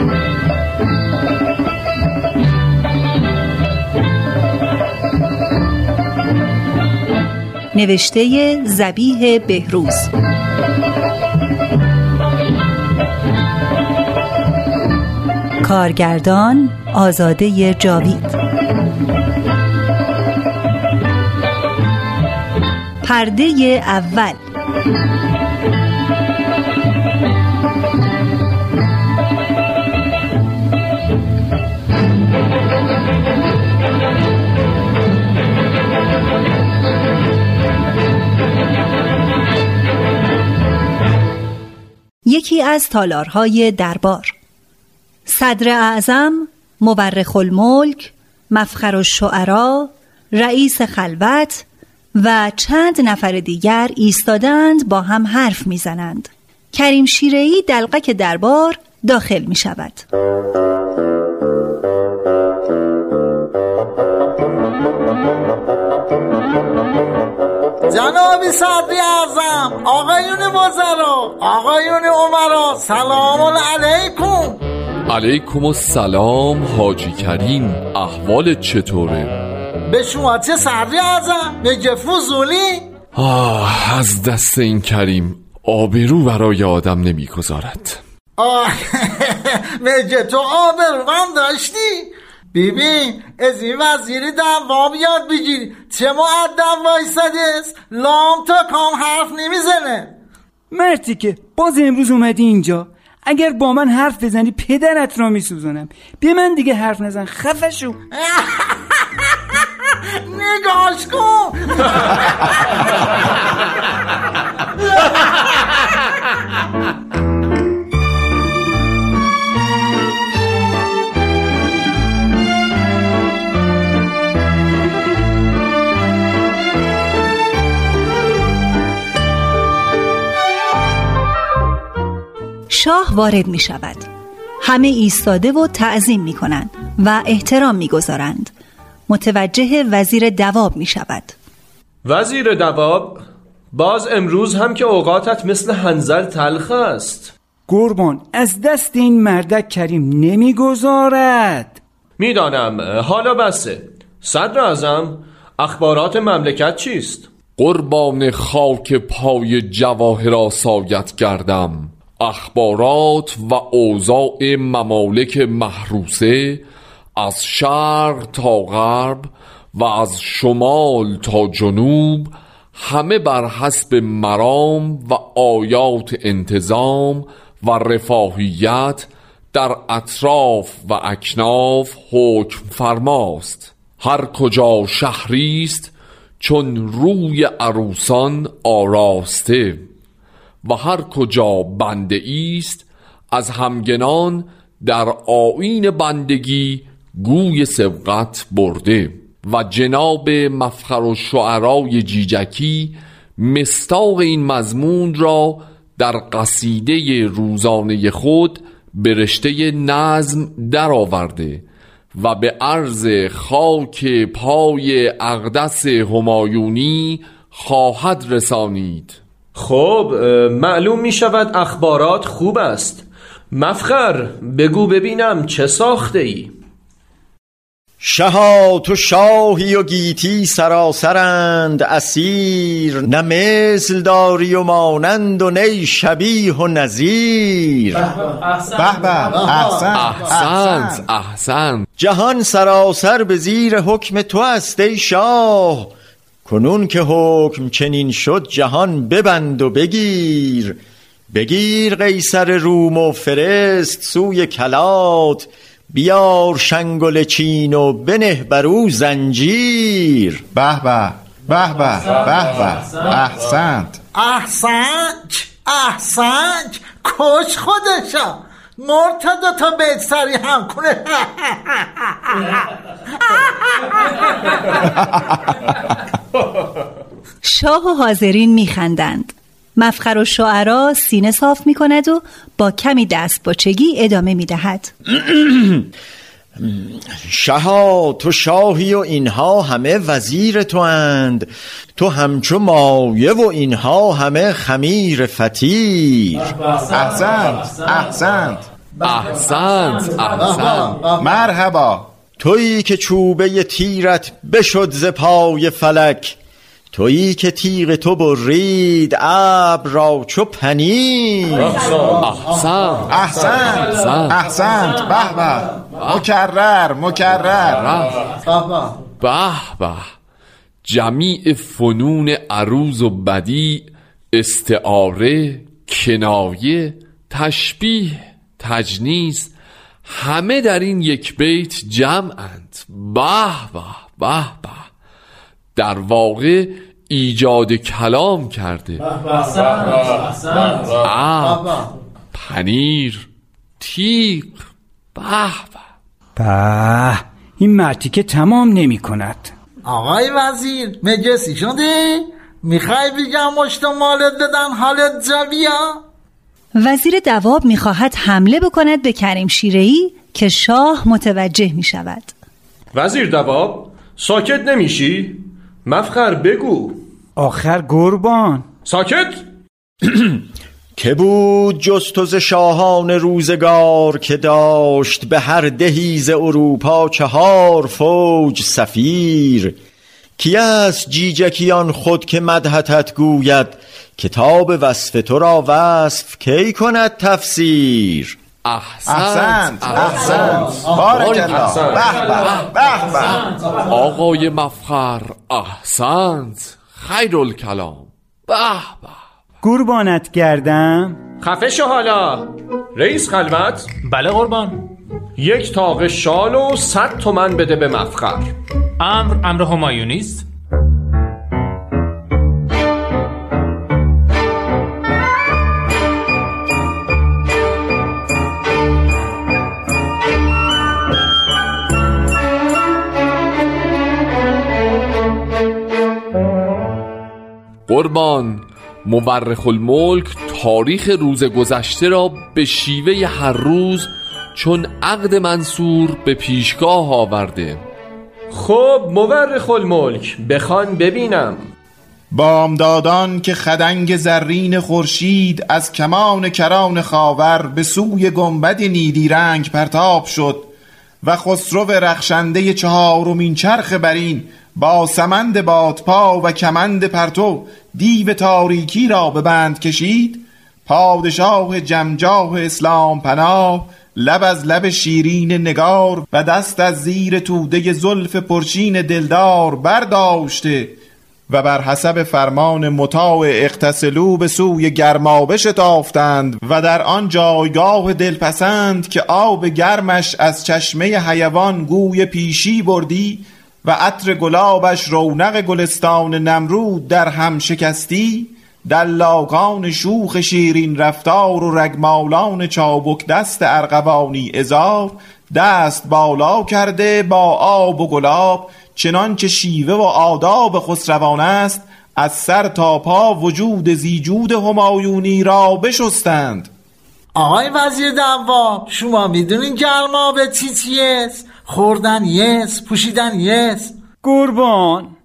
نوشته زبیه بهروز. کارگردان آزاده جاوید. پرده اول. یکی از تالارهای دربار. صدر اعظم مورخ الملک مفخر الشعرا رئیس خلوت و چند نفر دیگر ایستادند با هم حرف می‌زنند. کریم شیرهی دلقک دربار داخل می شود جناب صدری اعظم آقایون وزرا آقایون عمرا سلام علیکم. علیکم السلام حاجی کریم احوال چطوره؟ به شما چه صدری اعظم میگه فضولی؟ آه از دست این کریم آبرو برای آدم نمی‌گذارد. آه میگه تو آبرو من داشتی؟ ببین از این وزیری دوام یاد بگیری. چه معدم وایستده است لام تا کام حرف نمی‌زنه. مرتی که باز امروز اومدی اینجا. اگر با من حرف بزنی پدرت را میسوزنم بیا من دیگه حرف نزن خفشو. نگاش کن. شاه وارد می شود همه ایستاده و تعظیم می کنند و احترام می گذارند متوجه وزیر دواب می شود وزیر دواب باز امروز هم که اوقاتت مثل هنزل تلخ است. قربان از دست این مردک کریم نمی‌گذارد. می‌دانم حالا بسه. صدر ازم اخبارات مملکت چیست؟ قربان خاک پای جواهر سایت کردم اخبارات و اوضاع ممالک محروسه از شرق تا غرب و از شمال تا جنوب همه بر حسب مرام و آیات انتظام و رفاهیت در اطراف و اکناف حکم فرماست. هر کجا شهریست چون روی عروسان آراسته. و هر کجا بنده است از همگنان در آین بندگی گوی سبقت برده. و جناب مفخر و شعرای جیجکی مستاق این مضمون را در قصیده روزانه خود به رشته نظم درآورده و به عرض خاک پای اقدس همایونی خواهد رسانید. خب معلوم می شود اخبارات خوب است. مفخر بگو ببینم چه ساخته ای شها تو شاهی و گیتی سراسرند اسیر نه مثل داری و مانند و نی شبیه و نظیر. به به احسنت احسنت جهان سراسر به زیر حکم تو است ای شاه. کنون که حکم چنین شد جهان ببند و بگیر. بگیر قیصر روم و فرست سوی کلات بیار شنگل چین و بنه بر او زنجیر. به به به به به به احسنت. احسنت احسنت کش خودشا. مرتضا تا بیت سری هم کنه. شاه و حاضرین میخندند. مفخر و شعرا سینه صاف می کند و با کمی دست باچگی ادامه می دهد شها تو شاهی و اینها همه وزیر تو اند تو همچو مایه و اینها همه خمیر فتیر احسنت احسنت احسنت احسنت. مرحبا. تویی که چوبه تیرت بشد ز پای فلک تویی که تیغ تو برید ابر را چو پنیر. احسنت. احسنت. احسنت. به به. مکرر مکرر. به. به جمیع فنون عروض و بدی استعاره کنایه تشبیه. تجنیز همه در این یک بیت جمعند به به به به در واقع ایجاد کلام کرده اب پنیر تیغ به به به این مرتی که تمام نمی کند آقای وزیر مجلسی شده؟ می‌خوای بگم مشت مالت بدن حالت جویا؟ وزیر دواب می‌خواهد حمله بکند به کریم شیرهی که شاه متوجه می شود وزیر دواب ساکت نمیشی؟ مفخر بگو. آخر گربان ساکت؟ که بود جستز شاهان روزگار که داشت به هر دهیز اروپا چهار فوج سفیر. کی است جیجکیان خود که مدحتت گوید؟ کتاب وصف تو را وصف کی کند تفسیر؟ احسنت. احسنت. بارک الله به به آقای مفخر احسنت. خیر الکلام به به. گربانت کردم خفه شو حالا. رئیس خلوت. بله قربان. یک تاق شال و صد تومن بده به مفخر. امر امر همایونی است قربان مورخ الملک تاریخ روز گذشته را به شیوه هر روز چون عقد منصور به پیشگاه آورده. خب مورخ الملک بخوان ببینم. بامدادان که خدنگ زرین خورشید از کمان کران خاور به سوی گنبد نیلی رنگ پرتاب شد و خسرو رخشنده چهارمین چرخ برین با سمند بادپا و کمند پرتو دیو تاریکی را به بند کشید. پادشاه جمجاه اسلام پناه لب از لب شیرین نگار و دست از زیر توده زلف پرچین دلدار برداشته و بر حسب فرمان مطاع اقتسلو به سوی گرمابه شتافتند و در آن جایگاه دلپسند که آب گرمش از چشمه حیوان گوی پیشی بردی و عطر گلابش رونق گلستان نمرود در هم شکستی دلاکان شوخ شیرین رفتار و رگمالان چابک دست ارغوانی ازار دست بالا کرده با آب و گلاب چنانچه شیوه و آداب خسروان است از سر تا پا وجود زیجود همایونی را بشستند. آقای وزیر دواب شما می‌دونین گرما به چی چیست خوردن یس پوشیدن یس قربان.